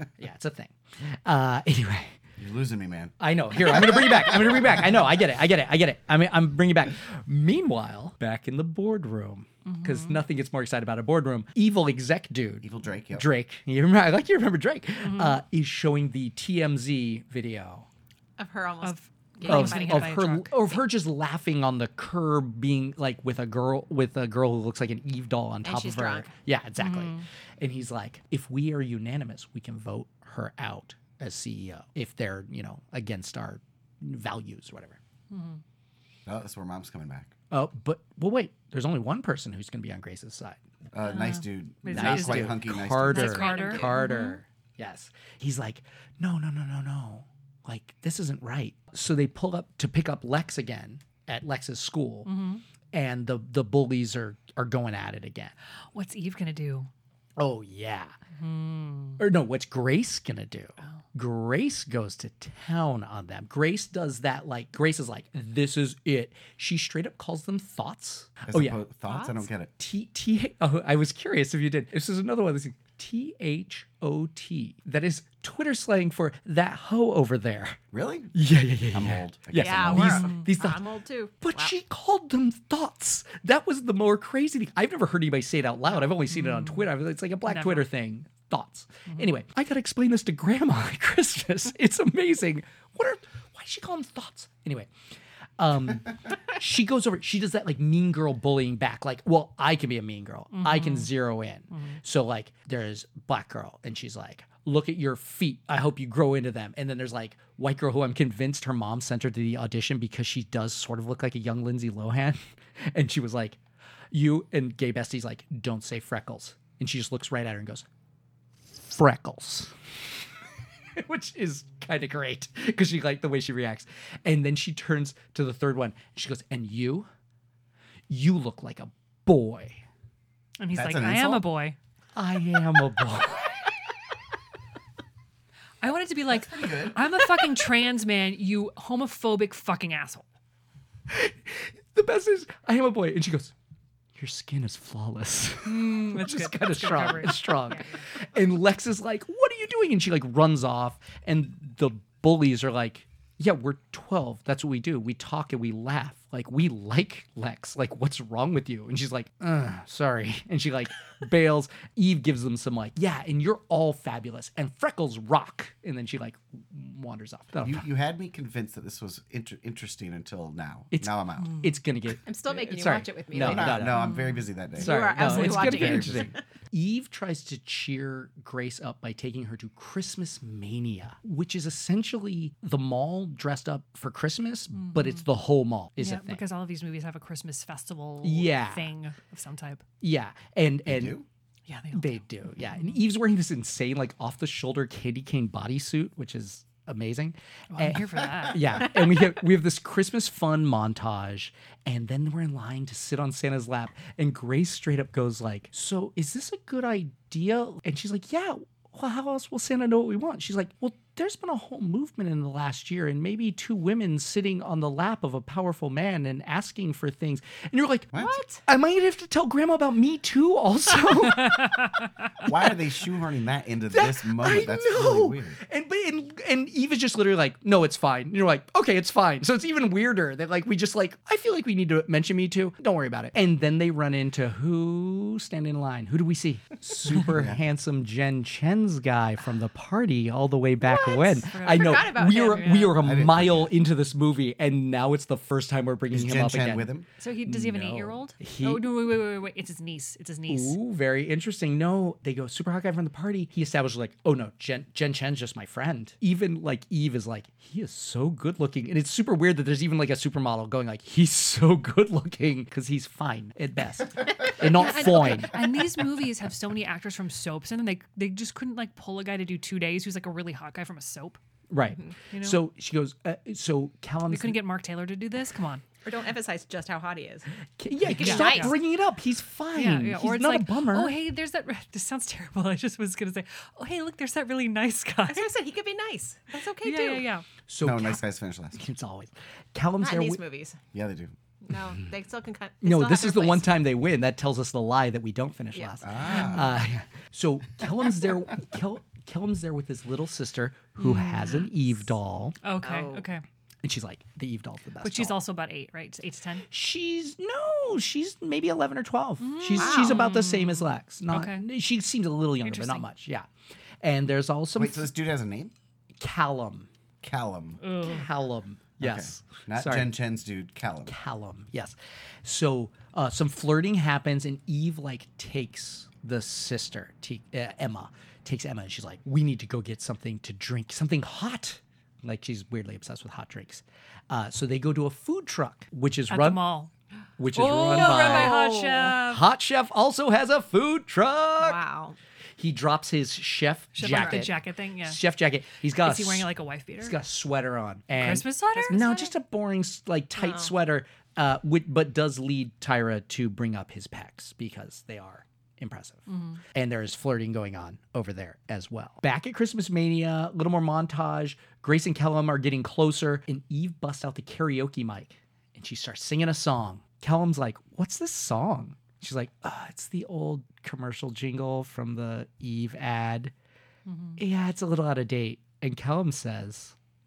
yeah, it's a thing. Uh, anyway, You're losing me, man. I know. Here, I'm gonna bring you back. I'm gonna bring you back. I know. I get it. I get it. I get it. I'm I'm bringing you back. Meanwhile, back in the boardroom, because nothing gets more excited about a boardroom. Evil exec dude, Evil Drake. Yep. Drake. You remember? I like you remember Drake. Uh, is showing the TMZ video of her almost Of- getting of, was getting funny. hit of by a her truck. of her just laughing on the curb, being like with a girl with a girl who looks like an Eve doll on top she's of her. drunk. Yeah, exactly. Mm. And he's like, if we are unanimous, we can vote her out as CEO if they're you know against our values or whatever. Oh, that's where mom's coming back. Oh, but well, wait. There's only one person who's going to be on Grace's side. Uh, nice dude. Uh-huh. Nice Not dude. quite hunky. Nice dude. Mm-hmm. Carter. That's Carter. Carter. Carter. Yes. He's like, no, no, no, no, no. Like, this isn't right. So they pull up to pick up Lex again at Lex's Mm-hmm. school, and the the bullies are are going at it again. What's Eve gonna do? Oh yeah. Mm-hmm. Or no, what's Grace gonna do? Oh. Grace goes to town on them. Grace does that like Grace is like, this is it. She straight up calls them thoughts. As oh yeah. opposed- thoughts? I don't get it. T T oh, I was curious if you did. This is another one of these things. T H O T. That is Twitter slang for that hoe over there. Really? Yeah, yeah, yeah. I'm yeah. old. I Yeah, guess I'm we're- these, these thoughts. I'm old too. But she called them thoughts. That was the more crazy thing. I've never heard anybody say it out loud. I've only seen it Mm-hmm. on Twitter. It's like a black Twitter thing. Thoughts. Anyway, I gotta explain this to Grandma at Christmas. It's amazing. What are? Why does she call them thoughts? Anyway, um, she goes over. She does that like mean girl bullying back. Like, well, I can be a mean girl. I can zero in. So like, there's black girl, and she's like, look at your feet. I hope you grow into them. And then there's like white girl who I'm convinced her mom sent her to the audition because she does sort of look like a young Lindsay Lohan, and she was like, you and gay bestie's like, don't say freckles. And she just looks right at her and goes, freckles which is kind of great because she like the way she reacts. And then she turns to the third one. And she goes, "And you, you look like a boy. And he's That's like, an I am a insult? boy. I am a boy." I wanted to be like, I'm a fucking trans man, you homophobic fucking asshole. the best is, "I am a boy," and she goes. Your skin is flawless. Which is kind of strong. coverage. It's strong. And Lex is like, What are you doing? And she like runs off. And the bullies are like, Yeah, we're 12. That's what we do. We talk and we laugh. Like, we like Lex. Like, what's wrong with you? And she's like, Ugh, Sorry. And she like bails. Eve gives them some like, Yeah, and you're all fabulous. And freckles rock. And then she like wanders off. You, you had me convinced that this was inter- interesting until now. It's- now I'm out. it's going to get. I'm still making you Sorry. watch it with me No, No, later. no, no, no. I'm very busy that day. Sorry, are absolutely no, it's gonna watching be it. interesting. Eve tries to cheer Grace up by taking her to Christmas Mania, which is essentially the mall dressed up for Christmas, but it's the whole mall is yeah, a thing. because all of these movies have a Christmas festival Yeah. thing of some type. yeah, and and do? Yeah, they all they do. Yeah, and Eve's wearing this insane like off the shoulder candy cane bodysuit, which is amazing. I'm And- here for that. yeah, and we have we have this Christmas fun montage, and then we're in line to sit on Santa's lap, and Grace straight up goes like, "So is this a good idea?" And she's like, "Yeah." Well, how else will Santa know what we want? She's like, "Well, there's been a whole movement in the last year, and maybe two women sitting on the lap of a powerful man and asking for things." And you're like, "What? I might have to tell Grandma about me too, also." Why are they shoehorning that into this moment? I That's know. really weird. And but and, and Eve is just literally like, no, it's fine. And you're like, okay, it's fine. So it's even weirder that like we just like, I feel like we need to mention me too. Don't worry about it. And then they run into who standing in line. Who do we see? Super handsome Jen Chen's guy from the party all the way back when. I know Forgot about we him, are we are a didn't mile into this movie, and now it's the first time we're bringing Is him Jen up Chan again. with him? So he does he have an No. eight year old? He- Oh no! Wait, wait, wait, wait, wait! It's his niece. It's his niece. Ooh, very interesting. No, they go super hot guy from the party. He establishes like, oh no, Jen, Jen Chen's just my friend. Even like Eve is like, he is so good looking, and it's super weird that there's even like a supermodel going like, he's so good looking because he's fine at best and not fine. And these movies have so many actors from soaps, and then they they just couldn't like pull a guy to do two days who's like a really hot guy from a soap. Right. So she goes. Uh, so We Callum's couldn't get Mark Taylor to do this. Come on. Or don't emphasize just how hot he is. yeah. it Stop nice. bringing it up. He's fine. Yeah, yeah. He's or it's not like, a bummer. oh hey, there's that. This sounds terrible. I just was gonna say, oh hey, look, there's that really nice guy. That's what I said. He could be nice. That's okay yeah, too. yeah, yeah. so No, Cal- nice guys finish last. It's always Callum's Not there. in these wi- movies. Yeah, they do. No, they still can. cut- they No, still this have is the their one place. time they win. That tells us the lie that we don't finish last. Ah. Uh, yeah. so Kellum's there. Kel, Kellum's there with his little sister who has an Eve doll, Okay, Oh. okay. and she's like, "The Eve doll's the best." But she's doll." also about eight, right? It's Eight to ten. She's no, she's maybe eleven or twelve. Mm. She's she's about the same as Lex. Not Okay. she seems a little younger, but not Interesting. much. Yeah, and there's also Wait, so this dude has a name? Callum. Callum. Callum. Okay. Yes. Not Sorry. Jen Chen's dude, Callum. Callum. Yes. So uh, some flirting happens, and Eve like takes the sister, t- uh, Emma, takes Emma, and she's like, "We need to go get something to drink, something hot." Like she's weirdly obsessed with hot drinks. Uh, so they go to a food truck, which is At run, the mall. which is run Oh, by. run by Hot Chef. Hot Chef also has a food truck. Wow. He drops his chef, Chef like jacket. the jacket thing. Yeah. Chef jacket. He's got. Is he a wearing s- like a wife beater? He's got a sweater on. And Christmas sweater? Christmas no, sweater? just a boring, s- like Oh. tight sweater. Uh, which, but does lead Tyra to bring up his pecs because they are impressive. Mm-hmm. And there is flirting going on over there as well. Back at Christmas Mania, a little more montage. Grace and Kellum are getting closer, and Eve busts out the karaoke mic and she starts singing a song. Kellum's like, What's this song? She's like, "Ah, It's the old commercial jingle from the Eve ad. Mm-hmm. Yeah, it's a little out of date. And Kellum says,